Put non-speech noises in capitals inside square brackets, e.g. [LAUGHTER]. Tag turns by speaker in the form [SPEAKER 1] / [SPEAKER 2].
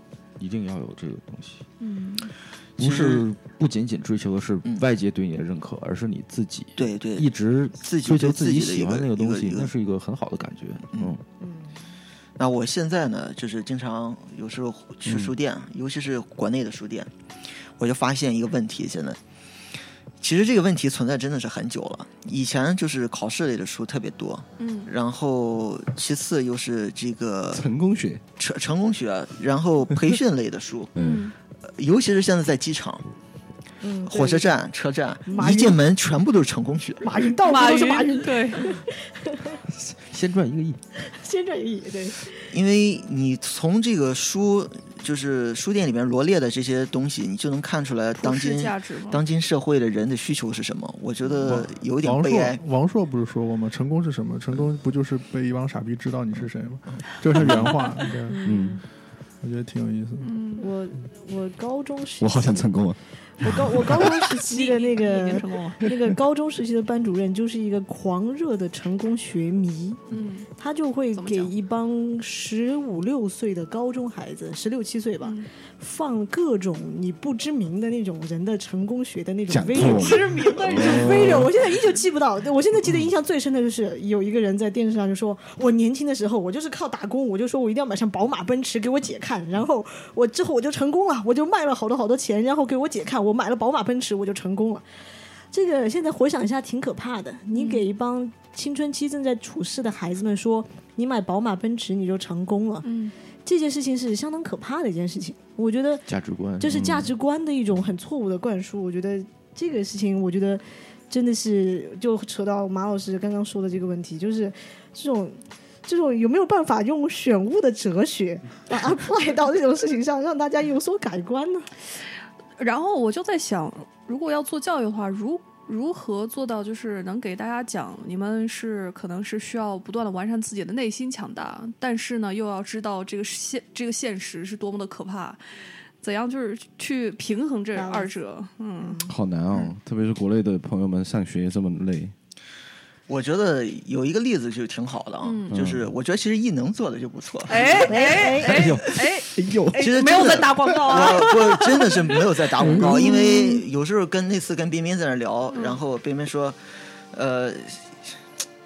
[SPEAKER 1] 一定要有这个东西，
[SPEAKER 2] 嗯
[SPEAKER 1] 不是不仅仅追求的是
[SPEAKER 3] 嗯
[SPEAKER 1] 外界对你的认可，而是你自己
[SPEAKER 3] 对对，
[SPEAKER 1] 一直
[SPEAKER 3] 自己
[SPEAKER 1] 追求
[SPEAKER 3] 对
[SPEAKER 1] 自
[SPEAKER 3] 己的
[SPEAKER 1] 喜
[SPEAKER 3] 一
[SPEAKER 1] 欢那
[SPEAKER 3] 个
[SPEAKER 1] 东西
[SPEAKER 3] 一，个
[SPEAKER 1] 那是一个很好的感觉。嗯
[SPEAKER 3] 嗯，那我现在呢，就是经常有时候去书店，尤其是国内的书店，我就发现一个问题，真的，其实这个问题存在真的是很久了。以前就是考试类的书特别多，
[SPEAKER 2] 嗯
[SPEAKER 3] 然后其次又是这个
[SPEAKER 4] 成功学，
[SPEAKER 3] 成成功学，然后培训类的书，
[SPEAKER 4] 嗯，
[SPEAKER 3] 尤其是现在在机场、
[SPEAKER 5] 嗯，
[SPEAKER 3] 火车站、车站，
[SPEAKER 5] 马
[SPEAKER 3] 一
[SPEAKER 5] 云
[SPEAKER 3] 进门全部都是成功学。
[SPEAKER 5] 马云到处都是马云，
[SPEAKER 2] 对，
[SPEAKER 1] 先赚一个亿，
[SPEAKER 5] 先这一对，
[SPEAKER 3] 因为你从这个书，就是书店里面罗列的这些东西，你就能看出来当
[SPEAKER 2] 普世
[SPEAKER 3] 今
[SPEAKER 2] 价值嘛。
[SPEAKER 3] 当今社会的人的需求是什么？我觉得有点
[SPEAKER 6] 王
[SPEAKER 3] 悲
[SPEAKER 6] 朔
[SPEAKER 3] 哀。，
[SPEAKER 6] 王朔不是说过吗？成功是什么？成功不就是被一帮傻逼知道你是谁吗？这是原话，对
[SPEAKER 4] 嗯，
[SPEAKER 6] 我觉得挺有意思的。
[SPEAKER 2] 嗯，
[SPEAKER 5] 我我高中时期
[SPEAKER 4] 我好想成功啊！
[SPEAKER 5] 我高我高中时期的那
[SPEAKER 2] [LAUGHS] 你已经
[SPEAKER 5] 个
[SPEAKER 2] 成功了。
[SPEAKER 5] 那个高中时期的班主任就是一个狂热的成功学迷，
[SPEAKER 2] 嗯
[SPEAKER 5] 他就会
[SPEAKER 2] 怎么
[SPEAKER 5] 给
[SPEAKER 2] 讲
[SPEAKER 5] 一帮十五六岁的高中孩子，十六七岁吧，
[SPEAKER 2] 嗯
[SPEAKER 5] 放各种你不知名的那种人的成功学的那种
[SPEAKER 4] 讲座
[SPEAKER 5] video，
[SPEAKER 2] 知名的
[SPEAKER 5] 那种 video，我现在依旧记不到。我现在记得印象最深的就是有一个人在电视上就说，我年轻的时候我就是靠打工，我就说我一定要买上宝马、奔驰给我姐看，然后我之后我就成功了，我就卖了好多好多钱，然后给我姐看，我买了宝马、奔驰，我就成功了。这个现在回想一下挺可怕的，你给一帮青春期正在处事的孩子们说，你买宝马、奔驰你就成功了，
[SPEAKER 2] 嗯
[SPEAKER 5] 这件事情是相当可怕的一件事情。我觉得
[SPEAKER 1] 价值观嗯
[SPEAKER 5] 这是价
[SPEAKER 2] 嗯
[SPEAKER 5] 值观的一种很错误的灌输。我觉得这个事情，我觉得真的是就扯到马老师刚刚说的这个问题，就是这种这种有没有办法用选物的哲学
[SPEAKER 2] [LAUGHS]
[SPEAKER 5] 把 apply 到这种事情上，让大家有所改观呢？
[SPEAKER 2] 然后我就在想，如果要做教育的话，如如何做到就是能给大家讲，你们是可能是需要不断的完善自己的内心强大，但是呢，又要知道这个现这个现实是多么的可怕，怎样就是去平衡这
[SPEAKER 5] Balance
[SPEAKER 2] 二者？嗯，
[SPEAKER 4] [LAUGHS] 好难哦，特别是国内的朋友们上学这么累，
[SPEAKER 3] 我觉得有一个例子就挺好的啊，
[SPEAKER 2] 嗯
[SPEAKER 3] 就是我觉得其实异能做的就不错。
[SPEAKER 2] 哎哎哎
[SPEAKER 4] 呦
[SPEAKER 2] 哎
[SPEAKER 4] 哎呦，
[SPEAKER 2] 哎
[SPEAKER 3] 其实，真的
[SPEAKER 2] 没有在打广告啊。
[SPEAKER 3] 我我真的是没有在打广告，因为有时候跟那次跟彬彬在那
[SPEAKER 2] 嗯
[SPEAKER 3] 聊，然后彬彬说，呃，